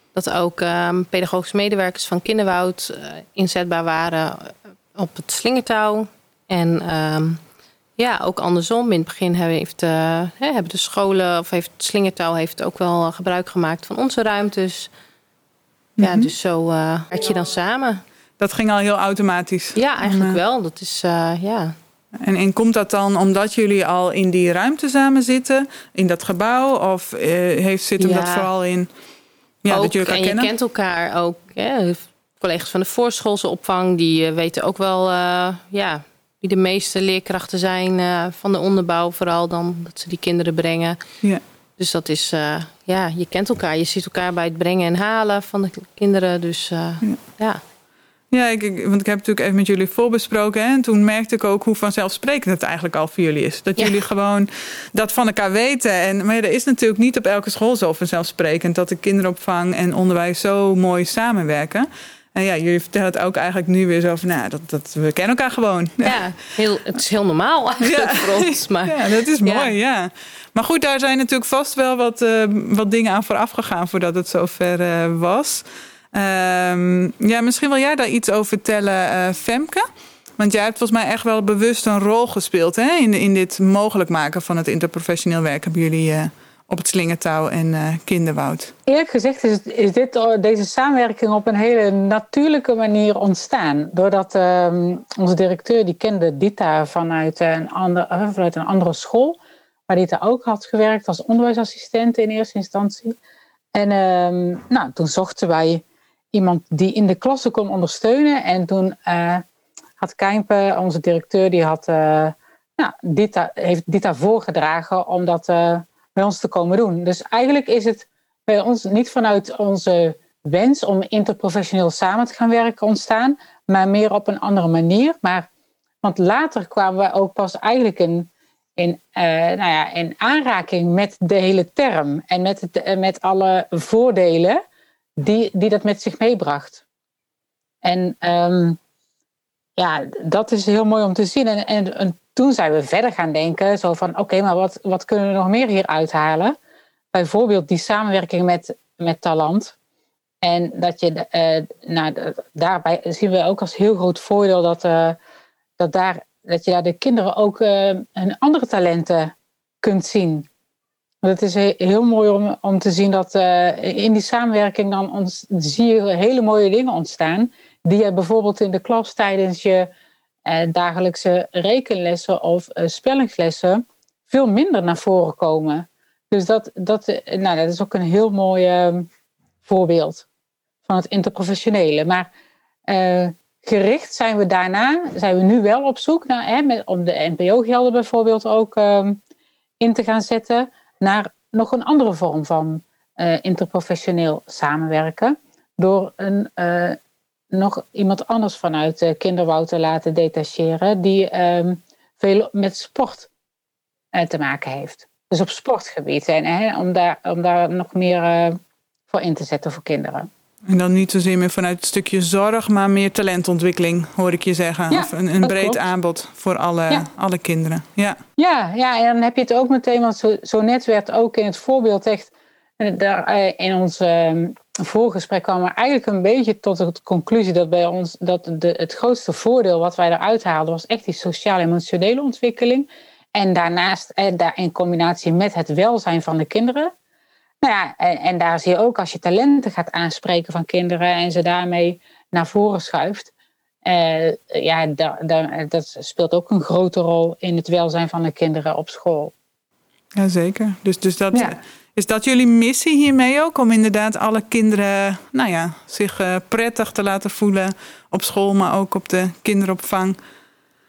Dat ook um, pedagogische medewerkers van Kinderwoud uh, inzetbaar waren op het slingertouw. En um, ja, ook andersom. In het begin heeft, uh, hè, hebben de scholen of heeft het slingertouw heeft ook wel gebruik gemaakt van onze ruimtes. Mm -hmm. Ja, dus zo werk je dan samen. Dat ging al heel automatisch. Ja, eigenlijk wel. Dat is ja. En, en komt dat dan omdat jullie al in die ruimte samen zitten, in dat gebouw? Of heeft, zit hem ja. dat vooral in ja, ook, dat je en je kent elkaar ook. Hè? Collega's van de voorschoolse opvang, die eh, weten ook wel uh, ja, wie de meeste leerkrachten zijn van de onderbouw. Vooral dan dat ze die kinderen brengen. Ja. Dus dat is, ja, je kent elkaar. Je ziet elkaar bij het brengen en halen van de kinderen. Dus ja. ja. Ja, ik, want ik heb natuurlijk even met jullie voorbesproken. Hè, en toen merkte ik ook hoe vanzelfsprekend het eigenlijk al voor jullie is. Dat jullie gewoon dat van elkaar weten. En, maar er is natuurlijk niet op elke school zo vanzelfsprekend dat de kinderopvang en onderwijs zo mooi samenwerken. En ja, jullie vertellen het ook eigenlijk nu weer zo van, nou, dat, dat, we kennen elkaar gewoon. Ja, heel, het is heel normaal eigenlijk ja. voor ons. Maar, ja, dat is mooi, ja. Maar goed, daar zijn natuurlijk vast wel wat, uh, wat dingen aan vooraf gegaan voordat het zover uh, was. Um, ja, misschien wil jij daar iets over vertellen, uh, Femke. Want jij hebt volgens mij echt wel bewust een rol gespeeld hè? In, in dit mogelijk maken van het interprofessioneel werk. Hebben jullie uh, op het slingertouw en uh, kinderwoud? Eerlijk gezegd is, is dit, deze samenwerking op een hele natuurlijke manier ontstaan. Doordat um, onze directeur, die kende Dita vanuit een, ander, vanuit een andere school. Waar Dita ook had gewerkt als onderwijsassistent in eerste instantie. En um, nou, toen zochten wij iemand die in de klasse kon ondersteunen. En toen uh, had Kijmpe, onze directeur, die had uh, nou, dit, heeft dit daar voorgedragen om dat uh, bij ons te komen doen. Dus eigenlijk is het bij ons niet vanuit onze wens om interprofessioneel samen te gaan werken ontstaan, maar meer op een andere manier. Maar, want later kwamen we ook pas eigenlijk in, in, nou ja, in aanraking met de hele term en met, het, met alle voordelen die, die dat met zich meebracht. En um, ja, dat is heel mooi om te zien. En, en, en toen zijn we verder gaan denken, zo van oké, maar wat, wat kunnen we nog meer hier uithalen? Bijvoorbeeld die samenwerking met, met Talant. En dat je, uh, daarbij zien we ook als heel groot voordeel dat, uh, dat, daar, dat je daar de kinderen ook uh, hun andere talenten kunt zien. Het is heel mooi om, om te zien dat uh, in die samenwerking dan zie je hele mooie dingen ontstaan. Die je bijvoorbeeld in de klas tijdens je dagelijkse rekenlessen of spellingslessen veel minder naar voren komen. Dus dat, dat, nou, dat is ook een heel mooi ehm, voorbeeld van het interprofessionele. Maar gericht zijn we daarna, zijn we nu wel op zoek naar, hè, met, om de NPO-gelden bijvoorbeeld ook ehm, in te gaan zetten, naar nog een andere vorm van uh, interprofessioneel samenwerken. Door een, uh, nog iemand anders vanuit uh, Kinderwoud te laten detacheren, die um, veel met sport te maken heeft. Dus op sportgebied. Hè, om, daar, om daar nog meer voor in te zetten voor kinderen. En dan niet zozeer meer vanuit het stukje zorg, maar meer talentontwikkeling, hoor ik je zeggen. Ja, of een, een breed aanbod voor alle, alle kinderen. Ja. Ja, ja, en dan heb je het ook meteen, want zo, zo net werd ook in het voorbeeld echt. Daar, eh, in ons uh, voorgesprek kwamen we eigenlijk een beetje tot de conclusie dat bij ons dat de, het grootste voordeel wat wij eruit haalden was echt die sociaal-emotionele ontwikkeling. En daarnaast, en eh, daar in combinatie met het welzijn van de kinderen. Nou ja, en, en, daar zie je ook als je talenten gaat aanspreken van kinderen en ze daarmee naar voren schuift. Uh, ja, da, da, dat speelt ook een grote rol in het welzijn van de kinderen op school. Jazeker. Dus, dus dat, is dat jullie missie hiermee ook? Om inderdaad alle kinderen nou ja, zich uh, prettig te laten voelen op school, maar ook op de kinderopvang?